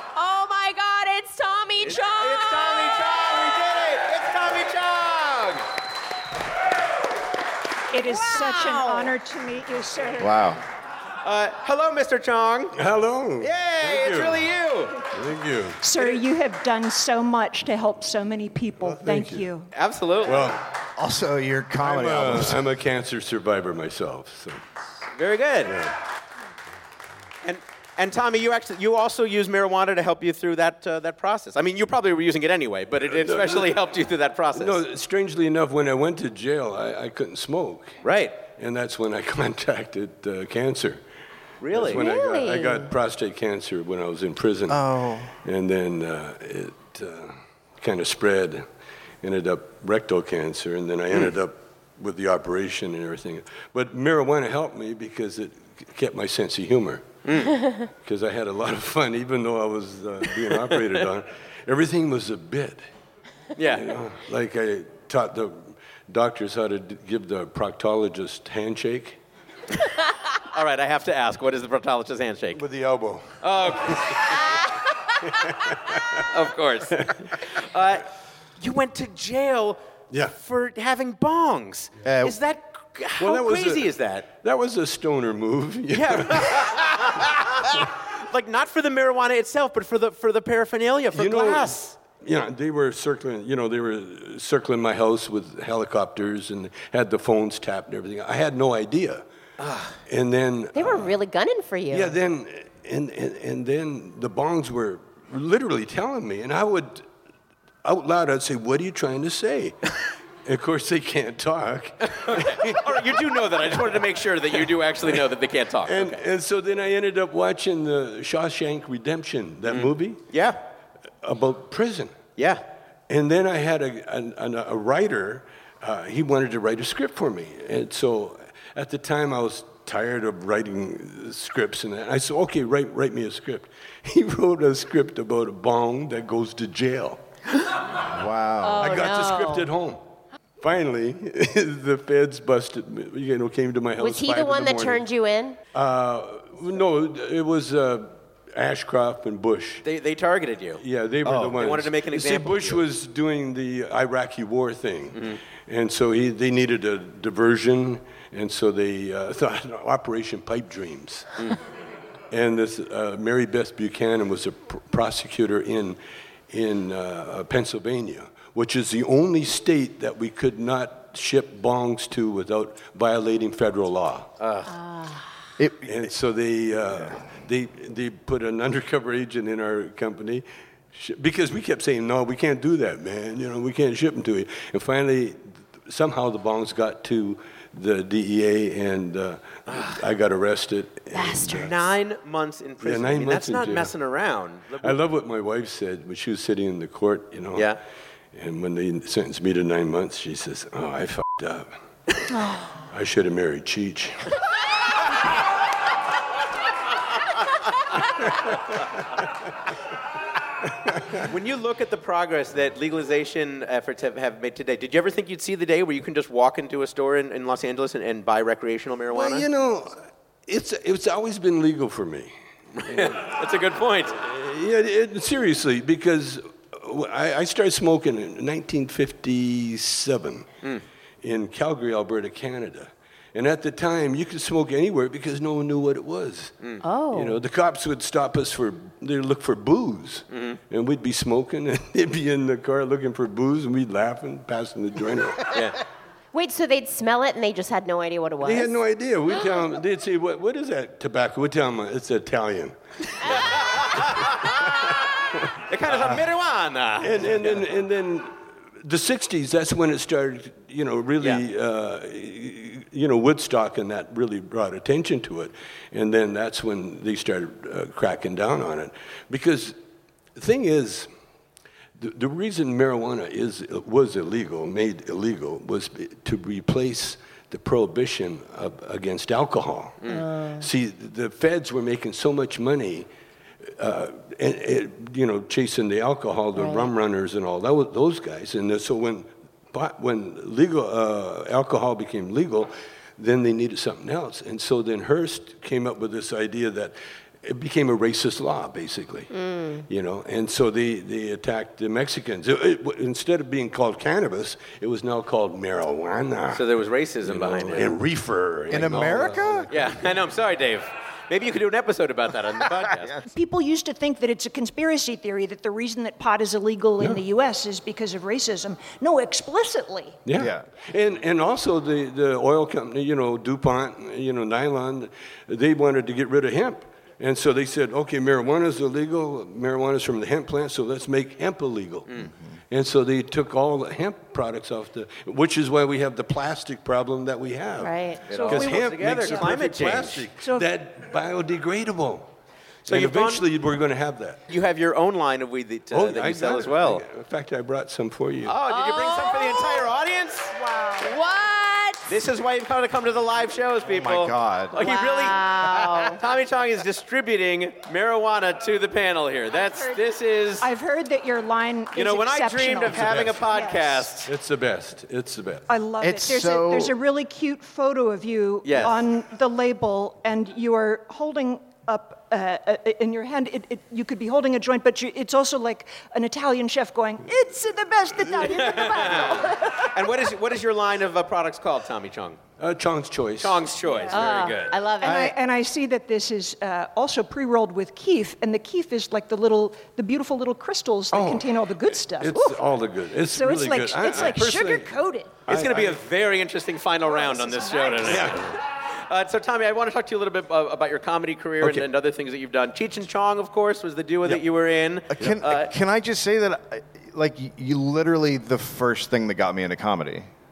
Oh my God, it's Tommy It's Chong. Tommy Chong. We did it. It's Tommy Chong. It is such an honor to meet you, sir. Wow. Uh, hello, Mr. Chong. Hello. Yay, it's you. really you. Thank you. Sir, you have done so much to help so many people. thank you. Absolutely. Well, Also, your I'm comedy a, albums. I'm a cancer survivor myself. So. Very good. And and Tommy, you actually you also use marijuana to help you through that uh, that process. I mean, you probably were using it anyway, but it especially helped you through that process. No, strangely enough, when I went to jail, I, I couldn't smoke. Right. And that's when I contacted uh, cancer. Really? That's when I, Really? got, I got prostate cancer when I was in prison. Oh. And then uh, it uh, kind of spread, ended up rectal cancer, and then I ended Hmm. up with the operation and everything. But marijuana helped me because it kept my sense of humor. Hmm. Because I had a lot of fun, even though I was uh, being operated on. Everything was a bit. Yeah. Like I taught the doctors how to d- give the proctologist handshake All right, I have to ask, what is the proctologist's handshake? with the elbow. Of course. uh, you went to jail Yeah. for having bongs. Uh, is that how Well, that was crazy a- is that? That was a stoner move. Yeah. like not for the marijuana itself, but for the for the paraphernalia, for you know, glass. Yeah, they were circling. You know, they were circling my house with helicopters and had the phones tapped and everything. I had no idea. Ah. and then They were really gunning for you. yeah, then and, and and then the bongs were literally telling me, and I would out loud I'd say, "What are you trying to say?" Of course, they can't talk. All right, you do know that. I just wanted to make sure that you do actually know that they can't talk. And, and so then I ended up watching the Shawshank Redemption, that movie. Mm-hmm. Yeah. About prison. Yeah. And then I had a, an, an, a writer, uh, he wanted to write a script for me. And so at the time I was tired of writing scripts and that. I said, okay, write, write me a script. He wrote a script about a bong that goes to jail. Wow. Oh, I got the script at home. Finally, the feds busted me, you know, came to my house. Was he the one that turned you in? Uh, no, it was uh, Ashcroft and Bush. They, they targeted you. Yeah, they were Oh. the They ones. wanted to make an You see, example Mm-hmm. of Bush was doing the Iraqi war thing, and so he, they needed a diversion, and so they uh, thought Operation Pipe Dreams. Mm. and this uh, Mary Beth Buchanan was a pr- prosecutor in in uh, Pennsylvania, which is the only state that we could not ship bongs to without violating federal law. and so they, uh, they, they put an undercover agent in our company sh- because we kept saying, no, we can't do that, man. You know, we can't ship them to you. And finally, somehow the bongs got to the DEA and uh, I got arrested. Bastard. Nine months in prison. nine I mean, months that's in not jail. messing around. I love what my wife said when she was sitting in the court, you know. Yeah. And when they sentenced me to nine months, she says, oh, I fucked up. I should have married Cheech. when you look at the progress that legalization efforts have, have made today, did you ever think you'd see the day where you can just walk into a store in, in Los Angeles and, and buy recreational marijuana? Well, you know, it's it's always been legal for me. That's a good point. Yeah, it, seriously, because I, I started smoking in 1957 in Calgary, Alberta, Canada, and at the time you could smoke anywhere because no one knew what it was. Oh. You know, the cops would stop us for they would look for booze, and we'd be smoking, and they'd be in the car looking for booze, and we'd laughing, passing the joint. yeah. Wait, so they'd smell it and they just had no idea what it was? They had no idea. We tell them, they'd say, what, what is that tobacco? We tell them it's Italian. They kind of thought marijuana. And, and, then and then the 60s, that's when it started, you know, really, uh, you know, Woodstock and that really brought attention to it. And then that's when they started uh, cracking down on it. Because the thing is, the, the reason marijuana is, was illegal, made illegal, was to replace the prohibition of, against alcohol. See, the feds were making so much money, uh, and, and, you know, chasing the alcohol, the rum runners, and all that, was- those guys. And so when pot- when legal uh, alcohol became legal, then they needed something else. And so then Hearst came up with this idea that it became a racist law, basically. You know, and so they, they attacked the Mexicans. It- it w- instead of being called cannabis, it was now called marijuana. So there was racism behind it. and reefer. In and all that. America? Yeah, I know. I'm sorry, Dave. Maybe you could do an episode about that on the podcast. People used to think that it's a conspiracy theory that the reason that pot is illegal in the US is because of racism. No, explicitly. Yeah. And and also the, the oil company, you know, DuPont, you know, nylon, they wanted to get rid of hemp. And so they said, okay, marijuana's illegal, marijuana's from the hemp plant, so let's make hemp illegal. Mm-hmm. And so they took all the hemp products off the, which is why we have the plastic problem that we have. Right. It all Because comes hemp together, makes the climate perfect change. plastic, that biodegradable. So So and you've gone- eventually we're going to have that. You have your own line of weed that, uh, Oh, that I you sell got as it. well. In fact, I brought some for you. Oh, did you bring some for the entire audience? Wow. What? This is why you've got to come to the live shows, people. God. Oh, he really. Tommy Chong is distributing marijuana to the panel here. That's this is. I've heard that your line You is know, when I exceptional. dreamed of having a podcast, It's the best. It's the best. I love It's it. There's, so- a, there's a really cute photo of you Yes. on the label, and you are holding up uh, uh, in your hand. It, it, you could be holding a joint, but you, it's also like an Italian chef going, "It's the best Italian tobacco." and what is what is your line of uh, products called, Tommy Chong? Uh, Chong's Choice. Chong's Choice. Ah, Very good. I love And I, and I see that this is uh, also pre-rolled with keef, and the keef is like the little, the beautiful little crystals that contain all the good stuff. Oh. It's Oof. all the good. It's so really it's like good. I- it's I like personally- sugar coated. It's I- going to be a I- very interesting final round on this show tonight. Uh, so, Tommy, I want to talk to you a little bit uh, about your comedy career and, and other things that you've done. Cheech and Chong, of course, was the duo that you were in. Uh, Uh, Can, can I just say that, I- like, y- you literally the first thing that got me into comedy.